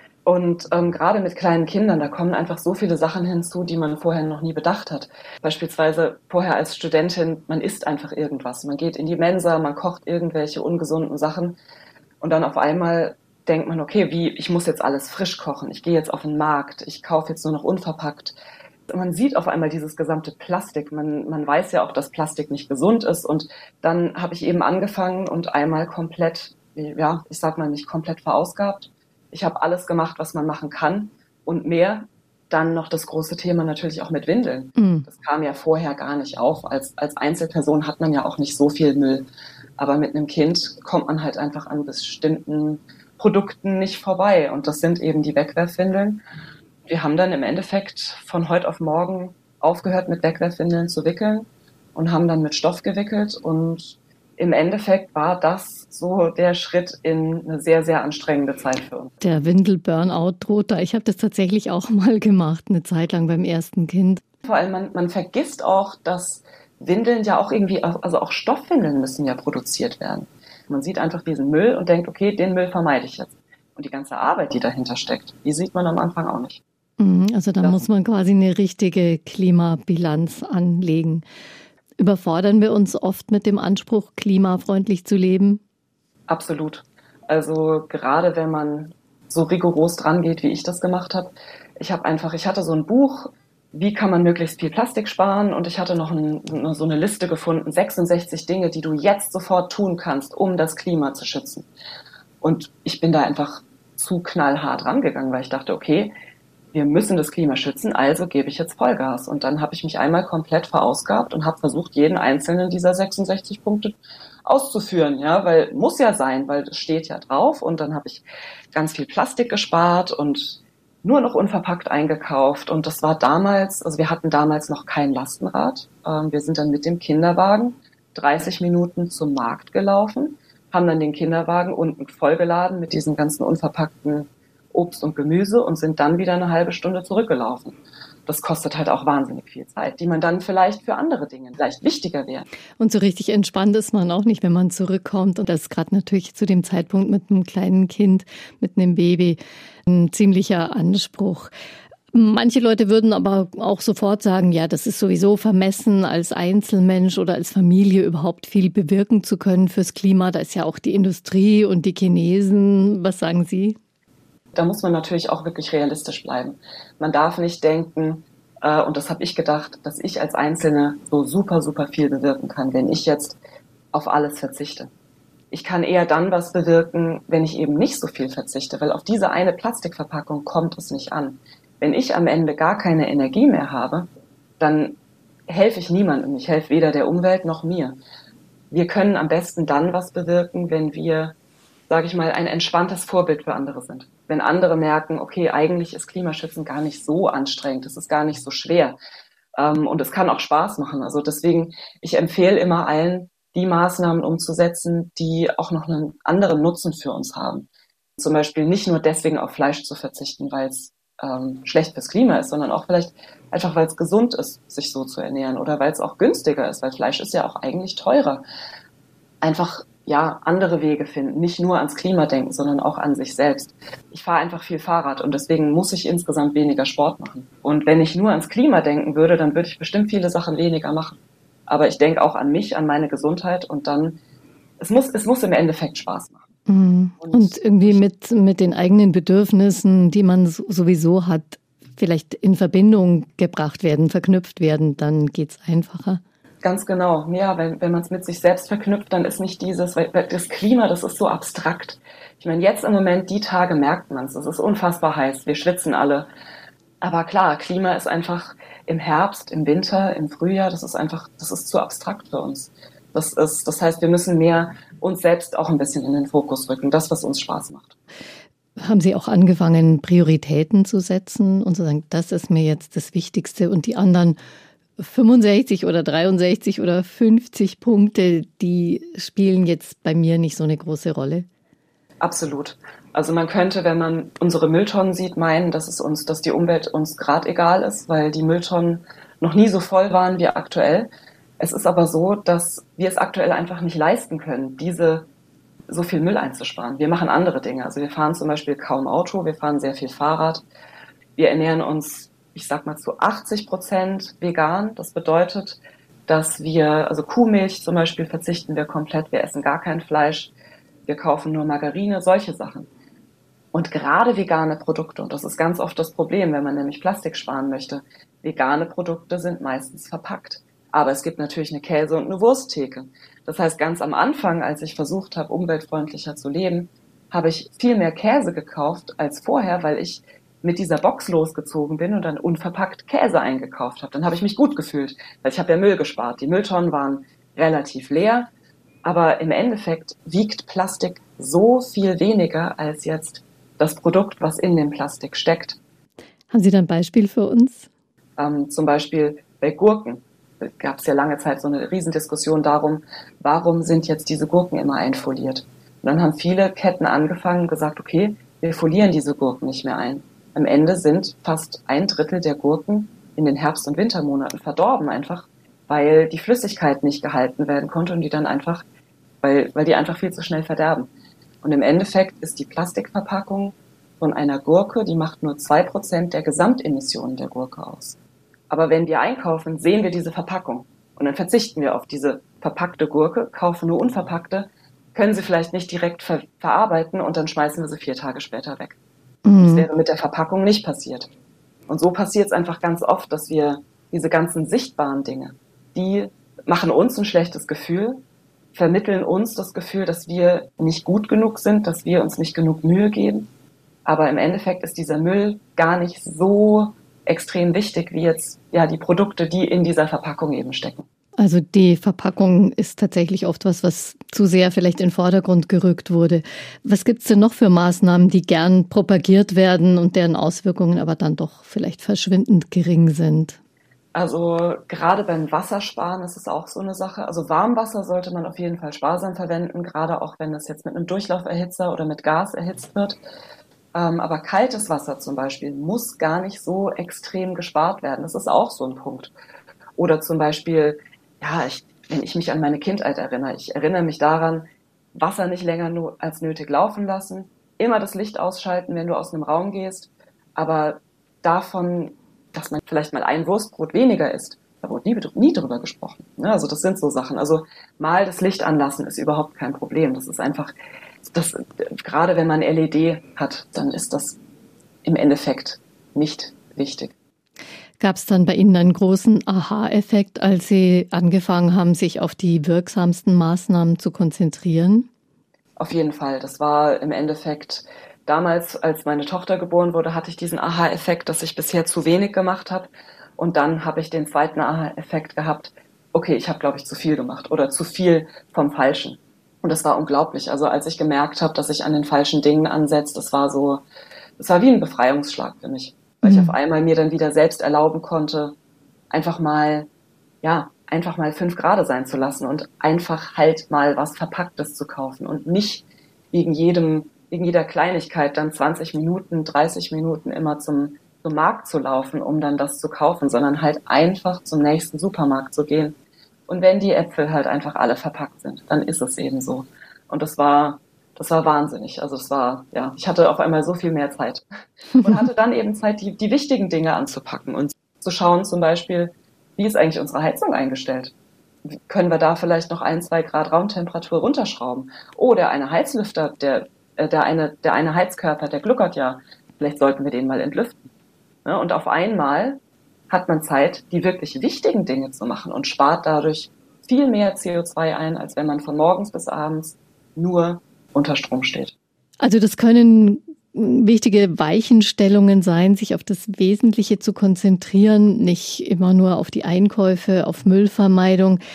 Und ähm, gerade mit kleinen Kindern, da kommen einfach so viele Sachen hinzu, die man vorher noch nie bedacht hat. Beispielsweise vorher als Studentin, man isst einfach irgendwas. Man geht in die Mensa, man kocht irgendwelche ungesunden Sachen. Und dann auf einmal denkt man, okay, wie, ich muss jetzt alles frisch kochen. Ich gehe jetzt auf den Markt. Ich kaufe jetzt nur noch unverpackt. Man sieht auf einmal dieses gesamte Plastik. Man, man weiß ja auch, dass Plastik nicht gesund ist. Und dann habe ich eben angefangen und einmal komplett, ja, ich sag mal nicht komplett verausgabt ich habe alles gemacht, was man machen kann und mehr. Dann noch das große Thema natürlich auch mit Windeln. Mhm. Das kam ja vorher gar nicht auf. Als, als Einzelperson hat man ja auch nicht so viel Müll. Aber mit einem Kind kommt man halt einfach an bestimmten Produkten nicht vorbei. Und das sind eben die Wegwerfwindeln. Wir haben dann im Endeffekt von heute auf morgen aufgehört, mit Wegwerfwindeln zu wickeln und haben dann mit Stoff gewickelt und im Endeffekt war das so der Schritt in eine sehr, sehr anstrengende Zeit für uns. Der Windel-Burnout droht da. Ich habe das tatsächlich auch mal gemacht, eine Zeit lang beim ersten Kind. Vor allem, man, man vergisst auch, dass Windeln ja auch irgendwie, also auch Stoffwindeln müssen ja produziert werden. Man sieht einfach diesen Müll und denkt, okay, den Müll vermeide ich jetzt. Und die ganze Arbeit, die dahinter steckt, die sieht man am Anfang auch nicht. Mhm, also da muss man quasi eine richtige Klimabilanz anlegen. Überfordern wir uns oft mit dem Anspruch, klimafreundlich zu leben? Absolut. Also gerade wenn man so rigoros dran geht, wie ich das gemacht habe. Ich habe einfach, ich hatte so ein Buch, wie kann man möglichst viel Plastik sparen und ich hatte noch ein, so eine Liste gefunden, 66 Dinge, die du jetzt sofort tun kannst, um das Klima zu schützen. Und ich bin da einfach zu knallhart rangegangen, weil ich dachte, okay, wir müssen das Klima schützen, also gebe ich jetzt Vollgas. Und dann habe ich mich einmal komplett verausgabt und habe versucht, jeden einzelnen dieser 66 Punkte auszuführen, ja, weil muss ja sein, weil es steht ja drauf. Und dann habe ich ganz viel Plastik gespart und nur noch unverpackt eingekauft. Und das war damals, also wir hatten damals noch kein Lastenrad. Ähm, wir sind dann mit dem Kinderwagen 30 Minuten zum Markt gelaufen, haben dann den Kinderwagen unten vollgeladen mit diesen ganzen unverpackten Obst und Gemüse und sind dann wieder eine halbe Stunde zurückgelaufen. Das kostet halt auch wahnsinnig viel Zeit, die man dann vielleicht für andere Dinge vielleicht wichtiger wäre. Und so richtig entspannt ist man auch nicht, wenn man zurückkommt. Und das ist gerade natürlich zu dem Zeitpunkt mit einem kleinen Kind, mit einem Baby ein ziemlicher Anspruch. Manche Leute würden aber auch sofort sagen, ja, das ist sowieso vermessen, als Einzelmensch oder als Familie überhaupt viel bewirken zu können fürs Klima. Da ist ja auch die Industrie und die Chinesen. Was sagen Sie? Da muss man natürlich auch wirklich realistisch bleiben. Man darf nicht denken, äh, und das habe ich gedacht, dass ich als Einzelne so super, super viel bewirken kann, wenn ich jetzt auf alles verzichte. ich kann eher dann was bewirken, wenn ich eben nicht so viel verzichte, weil auf diese eine Plastikverpackung kommt es nicht an. Wenn ich am Ende gar keine Energie mehr habe, dann helfe ich niemandem. Ich helfe weder der Umwelt noch mir. Wir können am besten dann was bewirken, wenn wir, sage ich mal, ein entspanntes Vorbild für andere sind. Wenn andere merken, okay, eigentlich ist Klimaschützen gar nicht so anstrengend, es ist gar nicht so schwer ähm, und es kann auch Spaß machen. Also deswegen, ich empfehle immer allen, die Maßnahmen umzusetzen, die auch noch einen anderen Nutzen für uns haben. Zum Beispiel nicht nur deswegen auf Fleisch zu verzichten, weil es ähm, schlecht fürs Klima ist, sondern auch vielleicht einfach, weil es gesund ist, sich so zu ernähren oder weil es auch günstiger ist, weil Fleisch ist ja auch eigentlich teurer. Einfach ja andere Wege finden, nicht nur ans Klima denken, sondern auch an sich selbst. Ich fahre einfach viel Fahrrad und deswegen muss ich insgesamt weniger Sport machen. Und wenn ich nur ans Klima denken würde, dann würde ich bestimmt viele Sachen weniger machen. Aber ich denke auch an mich, an meine Gesundheit und dann es muss es muss im Endeffekt Spaß machen. Mhm. Und, und irgendwie mit, mit den eigenen Bedürfnissen, die man sowieso hat, vielleicht in Verbindung gebracht werden, verknüpft werden, dann geht's einfacher. Ganz genau. Ja, wenn, wenn man es mit sich selbst verknüpft, dann ist nicht dieses, weil das Klima, das ist so abstrakt. Ich meine, jetzt im Moment, die Tage merkt man es. Es ist unfassbar heiß. Wir schwitzen alle. Aber klar, Klima ist einfach im Herbst, im Winter, im Frühjahr, das ist einfach, das ist zu abstrakt für uns. Das ist, das heißt, wir müssen mehr uns selbst auch ein bisschen in den Fokus rücken, das, was uns Spaß macht. Haben Sie auch angefangen, Prioritäten zu setzen und zu sagen, das ist mir jetzt das Wichtigste und die anderen 65 oder 63 oder 50 Punkte, die spielen jetzt bei mir nicht so eine große Rolle? Absolut. Also man könnte, wenn man unsere Mülltonnen sieht, meinen, dass es uns, dass die Umwelt uns gerade egal ist, weil die Mülltonnen noch nie so voll waren wie aktuell. Es ist aber so, dass wir es aktuell einfach nicht leisten können, diese so viel Müll einzusparen. Wir machen andere Dinge. Also wir fahren zum Beispiel kaum Auto, wir fahren sehr viel Fahrrad. Wir ernähren uns, ich sag mal, zu 80 Prozent vegan. Das bedeutet, dass wir, also Kuhmilch zum Beispiel verzichten wir komplett. Wir essen gar kein Fleisch. Wir kaufen nur Margarine, solche Sachen. Und gerade vegane Produkte, und das ist ganz oft das Problem, wenn man nämlich Plastik sparen möchte, vegane Produkte sind meistens verpackt. Aber es gibt natürlich eine Käse- und eine Wursttheke. Das heißt, ganz am Anfang, als ich versucht habe, umweltfreundlicher zu leben, habe ich viel mehr Käse gekauft als vorher, weil ich mit dieser Box losgezogen bin und dann unverpackt Käse eingekauft habe. Dann habe ich mich gut gefühlt, weil ich habe ja Müll gespart. Die Mülltonnen waren relativ leer, aber im Endeffekt wiegt Plastik so viel weniger als jetzt das Produkt, was in dem Plastik steckt. Haben Sie da ein Beispiel für uns? Ähm, zum Beispiel bei Gurken gab es ja lange Zeit so eine Riesendiskussion darum, warum sind jetzt diese Gurken immer einfoliert. Und dann haben viele Ketten angefangen und gesagt, okay, wir folieren diese Gurken nicht mehr ein. Am Ende sind fast ein Drittel der Gurken in den Herbst- und Wintermonaten verdorben einfach, weil die Flüssigkeit nicht gehalten werden konnte und die dann einfach, weil, weil die einfach viel zu schnell verderben. Und im Endeffekt ist die Plastikverpackung von einer Gurke, die macht nur zwei Prozent der Gesamtemissionen der Gurke aus. Aber wenn wir einkaufen, sehen wir diese Verpackung. Und dann verzichten wir auf diese verpackte Gurke, kaufen nur unverpackte, können sie vielleicht nicht direkt ver verarbeiten und dann schmeißen wir sie vier Tage später weg. Mhm. Das wäre mit der Verpackung nicht passiert. Und so passiert es einfach ganz oft, dass wir diese ganzen sichtbaren Dinge, die machen uns ein schlechtes Gefühl, vermitteln uns das Gefühl, dass wir nicht gut genug sind, dass wir uns nicht genug Mühe geben. Aber im Endeffekt ist dieser Müll gar nicht so extrem wichtig wie jetzt ja die Produkte, die in dieser Verpackung eben stecken. Also die Verpackung ist tatsächlich oft was, was zu sehr vielleicht in den Vordergrund gerückt wurde. Was gibt es denn noch für Maßnahmen, die gern propagiert werden und deren Auswirkungen aber dann doch vielleicht verschwindend gering sind? Also gerade beim Wassersparen ist es auch so eine Sache. Also Warmwasser sollte man auf jeden Fall sparsam verwenden, gerade auch wenn es jetzt mit einem Durchlauferhitzer oder mit Gas erhitzt wird. Ähm, aber kaltes Wasser zum Beispiel muss gar nicht so extrem gespart werden. Das ist auch so ein Punkt. Oder zum Beispiel, ja, ich, wenn ich mich an meine Kindheit erinnere, ich erinnere mich daran, Wasser nicht länger nur als nötig laufen lassen, immer das Licht ausschalten, wenn du aus einem Raum gehst, aber davon, dass man vielleicht mal ein Wurstbrot weniger isst, da wurde nie, nie drüber gesprochen. Ja, also das sind so Sachen. Also mal das Licht anlassen ist überhaupt kein Problem. Das ist einfach, das, gerade wenn man LED hat, dann ist das im Endeffekt nicht wichtig. Gab es dann bei Ihnen einen großen Aha-Effekt, als Sie angefangen haben, sich auf die wirksamsten Maßnahmen zu konzentrieren? Auf jeden Fall. Das war im Endeffekt damals, als meine Tochter geboren wurde, hatte ich diesen Aha-Effekt, dass ich bisher zu wenig gemacht habe. Und dann habe ich den zweiten Aha-Effekt gehabt, okay, ich habe, glaube ich, zu viel gemacht oder zu viel vom Falschen. Und das war unglaublich. Also als ich gemerkt habe, dass ich an den falschen Dingen ansetze, das war so, das war wie ein Befreiungsschlag für mich. Weil mhm. ich auf einmal mir dann wieder selbst erlauben konnte, einfach mal, ja, einfach mal fünf Grade sein zu lassen und einfach halt mal was Verpacktes zu kaufen und nicht wegen jedem, wegen jeder Kleinigkeit dann 20 Minuten, 30 Minuten immer zum, zum Markt zu laufen, um dann das zu kaufen, sondern halt einfach zum nächsten Supermarkt zu gehen. Und wenn die Äpfel halt einfach alle verpackt sind, dann ist es eben so. Und das war, das war wahnsinnig. Also es war, ja, ich hatte auf einmal so viel mehr Zeit und hatte dann eben Zeit, die, die wichtigen Dinge anzupacken und zu schauen zum Beispiel, wie ist eigentlich unsere Heizung eingestellt? Können wir da vielleicht noch ein, zwei Grad Raumtemperatur runterschrauben? Oder eine Heizlüfter, der, äh, der, eine, der eine Heizkörper, der gluckert ja. Vielleicht sollten wir den mal entlüften. Ja, und auf einmal hat man Zeit, die wirklich wichtigen Dinge zu machen und spart dadurch viel mehr CO2 ein, als wenn man von morgens bis abends nur unter Strom steht. Also das können wichtige Weichenstellungen sein, sich auf das Wesentliche zu konzentrieren, nicht immer nur auf die Einkäufe, auf Müllvermeidung.